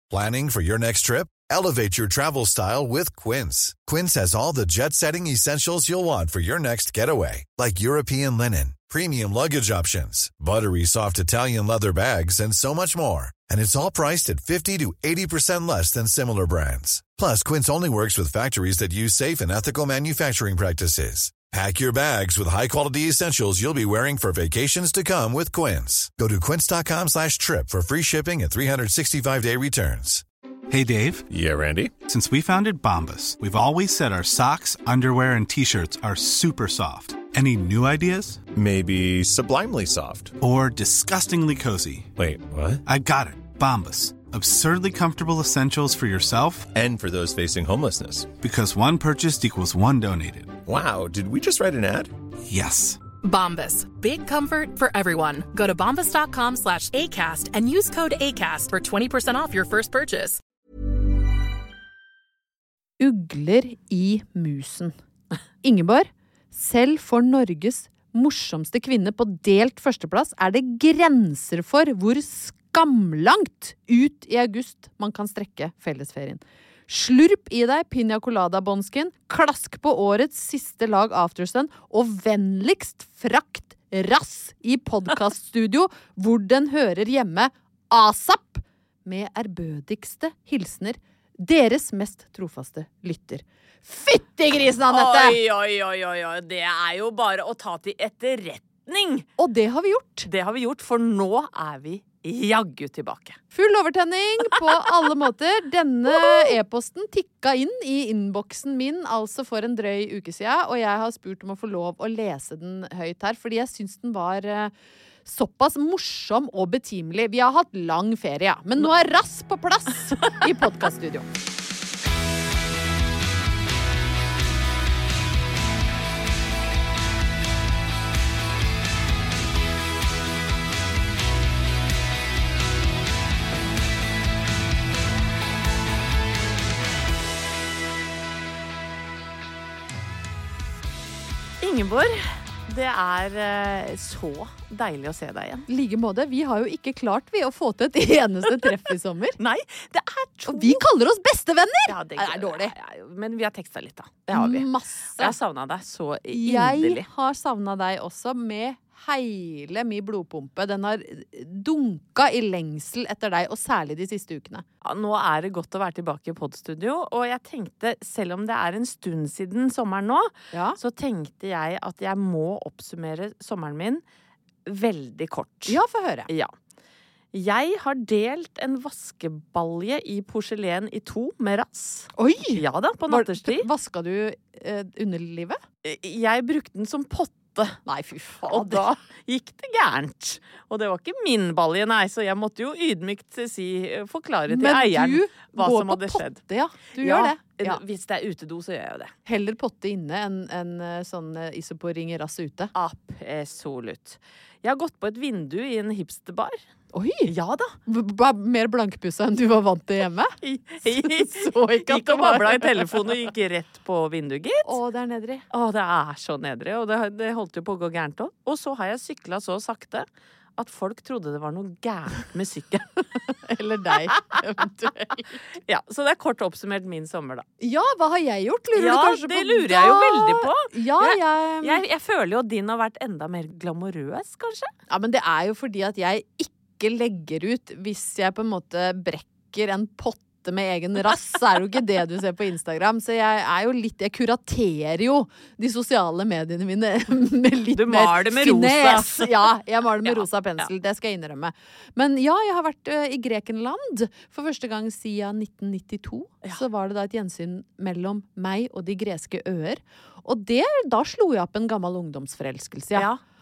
Planning for your next trip? Elevate your travel style with Quince. Quince has all the jet setting essentials you'll want for your next getaway, like European linen, premium luggage options, buttery soft Italian leather bags, and so much more. And it's all priced at 50 to 80% less than similar brands. Plus, Quince only works with factories that use safe and ethical manufacturing practices. Pack your bags with high-quality essentials you'll be wearing for vacations to come with Quince. Go to quince.com slash trip for free shipping and 365-day returns. Hey Dave, Yeah, Randy. since we founded Bombus, we've always said our socks, underwear, and t shirts are super soft. Any new ideas? Maybe sublimely soft. Or disgustingly cozy? Wait, what? I got it, Bombus. Absurdly comfortable essentials for yourself And for those facing homelessness. because one purchased equals one donated. Wow, did we just write an ad? Yes. Bombas. Big comfort for everyone. Go to bombas.com slash ACAST and use code ACAST for 20% off your first purchase. Ugler i musen. Ingeborg, selv for Norges morsomste kvinne på delt førsteplass er det grenser for hvor skamlangt ut i august man kan strekke fellesferien. Slurp i deg piña colada-bonsken, klask på årets siste lag aftersun, og vennligst frakt rass i podkaststudio hvor den hører hjemme asap! Med ærbødigste hilsener deres mest trofaste lytter. Fytti grisen, Anette! Oi, oi, oi, oi, oi. Det er jo bare å ta til etterretning. Og det har vi gjort. Det har vi gjort, for nå er vi jaggu tilbake. Full overtenning på alle måter. Denne e-posten tikka inn i innboksen min altså for en drøy uke siden, og jeg har spurt om å få lov å lese den høyt her, fordi jeg syns den var eh, Såpass morsom og betimelig. Vi har hatt lang ferie, ja. men nå er Rass på plass i podkaststudio. Ingeborg, det er eh, så deilig å se deg igjen. I like måte. Vi har jo ikke klart vi å få til et eneste treff i sommer. Nei, det er to Og vi kaller oss bestevenner! Ja, det, Det er dårlig. Ja, ja, Men vi har teksta litt, da. Det har vi. Jeg Masse. har savna deg så Jeg inderlig. har savna deg også, med hele min blodpumpe. Den har dunka i lengsel etter deg, og særlig de siste ukene. Ja, Nå er det godt å være tilbake i podstudio, og jeg tenkte, selv om det er en stund siden sommeren nå, Ja. så tenkte jeg at jeg må oppsummere sommeren min veldig kort. Ja, få høre. Ja. Jeg har delt en vaskebalje i porselen i to med rass. Oi! Ja da, på natterstid. Eh, Vaska du eh, underlivet? Jeg brukte den som potte, Nei, fy faen. og da gikk det gærent. Og det var ikke min balje, nei, så jeg måtte jo ydmykt si, eh, forklare til Men eieren du hva går som på hadde skjedd. potte, ja. Du Ja, gjør det. Ja. Hvis det er utedo, så gjør jeg jo det. Heller potte inne enn enn, eh, sånn eh, isoporing i rass ute. Absolutt. Jeg har gått på et vindu i en hipsterbar. Oi! Ja da. B -b mer blankpussa enn du var vant til hjemme? I, Så ikke at gikk det og var babla i telefonen og gikk rett på vinduet, gitt. Å, der nedri. Å, det er så nedre, og det, det holdt jo på å gå gærent òg. Og så har jeg sykla så sakte at folk trodde det var noe gærent med sykkelen. Eller deg, eventuelt. Ja, så det er kort oppsummert min sommer, da. Ja, hva har jeg gjort, lurer Ja, du kanskje på? det lurer jeg jo Da- veldig på. Ja, Jeg- jeg, Jeg, jeg føler jo at din har vært enda mer glamorøs, kanskje? Ja, men det er jo fordi at jeg ikke legger ut hvis jeg på en måte brekker en potte med egen rass, så er det jo ikke det du ser på Instagram. Så jeg er jo litt Jeg kuraterer jo de sosiale mediene mine med litt Du maler det med rosa. Ja, jeg maler med Ja, rosa pensel. Det skal jeg innrømme. Men ja, jeg har vært ø, i Grekenland for første gang siden 1992. Så var det da et gjensyn mellom meg og de greske øer. Og det, da slo jeg opp en gammel ungdomsforelskelse. Ja.